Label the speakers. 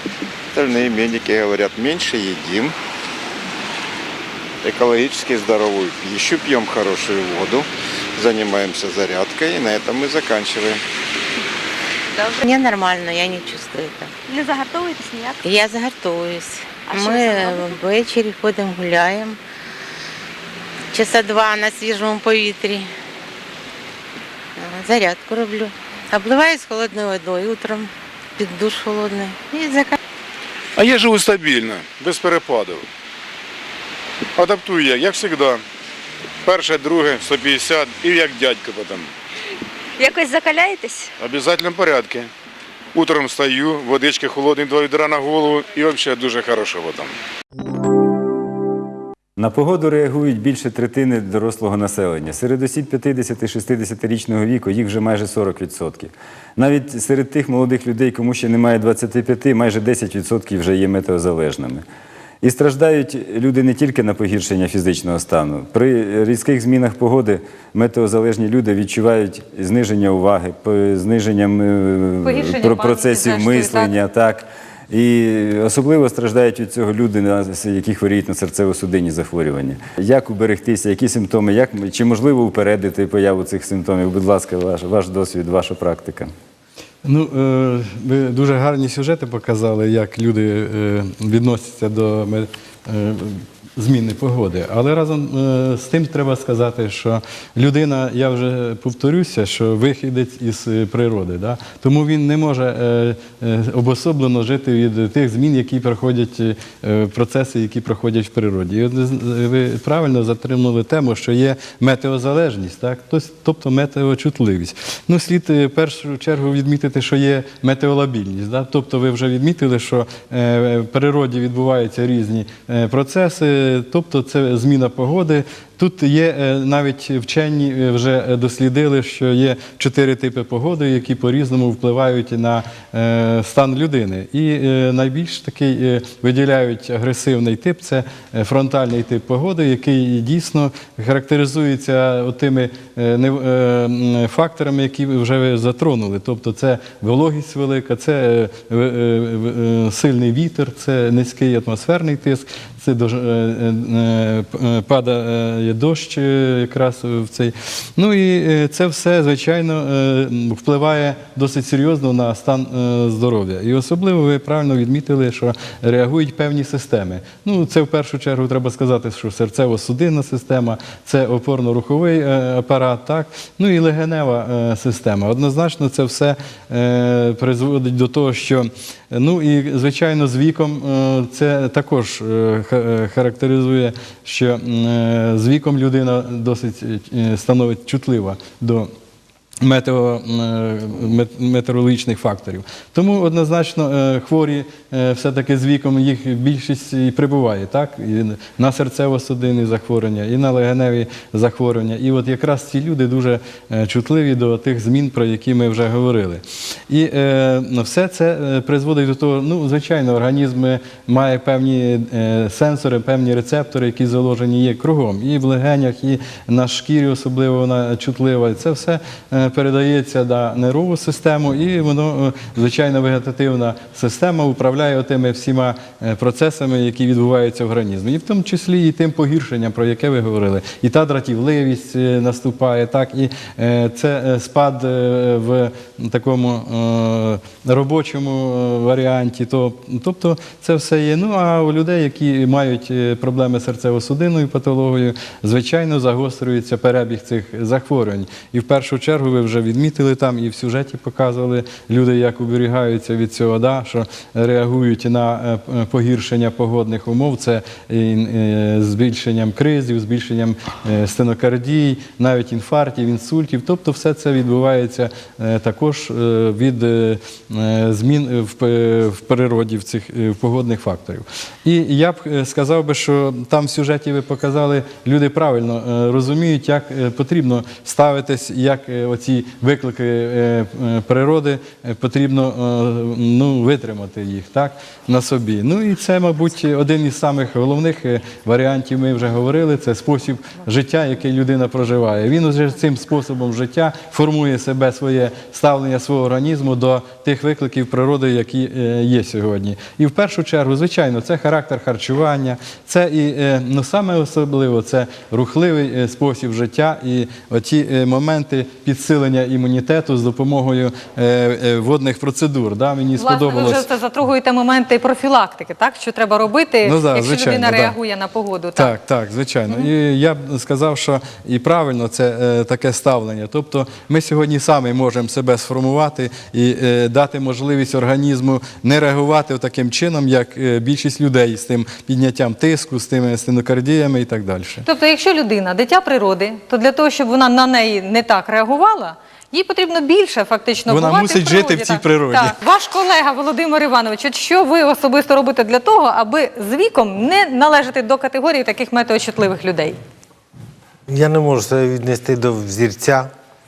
Speaker 1: Остальные медики говорят, меньше едим, экологически здоровую пищу, пьем хорошую воду, занимаемся зарядкой, и на этом мы заканчиваем.
Speaker 2: Добре.
Speaker 3: Мне нормально, я не чувствую это.
Speaker 2: Не загартовуєтесь ніяк?
Speaker 3: Я загартовуюсь.
Speaker 2: А що ви
Speaker 3: Ми
Speaker 2: робите?
Speaker 3: ввечері ходимо, гуляємо. Часа два на свіжому повітрі. А, Зарядку роблю. Обливаюсь холодною водою утром під душ холодний. І заканчиваю.
Speaker 4: А я живу стабільно, без перепадів. Адаптую як, як завжди. Перше, друге, 150 і як дядько потім.
Speaker 2: Якось закаляєтесь?
Speaker 4: В обов'язковому порядку. Утром встаю, водички холодні, два відра на голову і взагалі дуже хорошо потім.
Speaker 5: На погоду реагують більше третини дорослого населення. Серед осіб 50-60-річного віку їх вже майже 40%. Навіть серед тих молодих людей, кому ще немає 25, майже 10% вже є метеозалежними. І страждають люди не тільки на погіршення фізичного стану. При різких змінах погоди метеозалежні люди відчувають зниження уваги, зниженням е,
Speaker 6: Погіршення пам'яті,
Speaker 5: процесів мислення, так. І особливо страждають від цього люди, які хворіють на серцево-судинні захворювання. Як уберегтися, які симптоми, як, чи можливо упередити появу цих симптомів? Будь ласка, ваш, ваш досвід, ваша практика.
Speaker 7: Ну, е, ви дуже гарні сюжети показали, як люди е, відносяться до е, зміни погоди. Але разом е, з тим треба сказати, що людина, я вже повторюся, що вихідець із е, природи. Да? Тому він не може е, обособлено жити від тих змін, які проходять процеси, які проходять в природі. І ви правильно затримали тему, що є метеозалежність, так? Тобто метеочутливість. Ну, слід в першу чергу відмітити, що є метеолабільність. Да? Тобто ви вже відмітили, що в природі відбуваються різні процеси, тобто це зміна погоди. Тут є е, навіть вчені е, вже дослідили, що є чотири типи погоди, які по-різному впливають на е, стан людини. І найбільш такий виділяють агресивний тип це фронтальний тип погоди, який дійсно характеризується тими факторами, які вже ви затронули. Тобто це вологість велика, це сильний вітер, це низький атмосферний тиск, це е, е, е, падає дощ якраз в цей. Ну і це все, звичайно, впливає досить серйозно на стан здоров'я. І особливо ви правильно відмітили, що реагують певні системи. Ну, це в першу чергу треба сказати, що серцево-судинна система, це опорно-руховий апарат, так? ну і легенева система. Однозначно, це все призводить до того, що ну і звичайно з віком е, це також е, е, характеризує, що з віком людина досить становить чутлива до метео, е, метеорологічних факторів. Тому однозначно е, хворі е, все-таки з віком їх більшість і прибуває, так? І на серцево-судинні захворювання, і на легеневі захворювання. І от якраз ці люди дуже чутливі до тих змін, про які ми вже говорили. І все це призводить до того, ну, звичайно, організм має певні сенсори, певні рецептори, які заложені є кругом. І в легенях, і на шкірі особливо вона чутлива. Це все передається на нервову систему, і воно, е, звичайно, вегетативна система управляє тими всіма е, процесами, які відбуваються в організмі. І в тому числі і тим погіршенням, про яке ви говорили. І та дратівливість е, наступає, так, і це спад в такому робочому варіанті. Тобто це все є. Ну а у людей, які мають проблеми серцево-судинною патологією, звичайно, загострюється перебіг цих захворювань. І в першу чергу ви вже відмітили там і в сюжеті показували люди, як уберігаються від цього, да, що реагують на е, погіршення погодних умов. Це е, збільшенням кризів, збільшенням е, стенокардій, навіть інфарктів, інсультів. Тобто, все це відбувається е, також е, від е, е, змін в, природі в цих е, погодних факторів. І я б е, сказав би, що там в сюжеті ви показали, люди правильно е, розуміють, як е, потрібно ставитись, як е, оці виклики е, е, природи е, потрібно ну, витримати їх так, на собі. Ну і це, мабуть, один із самих головних варіантів, ми вже говорили, це спосіб життя, який людина проживає. Він уже цим способом життя формує себе, своє ставлення свого організму до тих викликів природи, які є сьогодні. І в першу чергу, звичайно, це характер харчування, це і ну, саме особливо це рухливий спосіб життя і оті е, моменти підсилення імунітету з допомогою е, е, водних процедур. Да? Мені
Speaker 6: Власне, ви вже це затругуєте моменти профілактики, так? Що треба робити,
Speaker 7: Ну, да,
Speaker 6: якщо
Speaker 7: звичайно,
Speaker 6: людина
Speaker 7: да.
Speaker 6: реагує на погоду.
Speaker 7: Так, так, звичайно. І я б сказав, що і правильно це е, таке ставлення. Тобто ми сьогодні самі можемо себе сформувати і е, дати можливість організму не реагувати таким чином, як е, більшість людей з тим підняттям тиску, з тими стенокардіями і так далі.
Speaker 6: Тобто, якщо людина дитя природи, то для того, щоб вона на неї не так реагувала, їй потрібно більше фактично
Speaker 7: Вона
Speaker 6: бувати
Speaker 7: мусить
Speaker 6: в природі.
Speaker 7: жити в цій
Speaker 6: так.
Speaker 7: природі.
Speaker 6: Так. Ваш колега Володимир Іванович, от що ви особисто робите для того, аби з віком не належати до категорії таких метеочутливих людей?
Speaker 8: Я не можу себе віднести до взірця,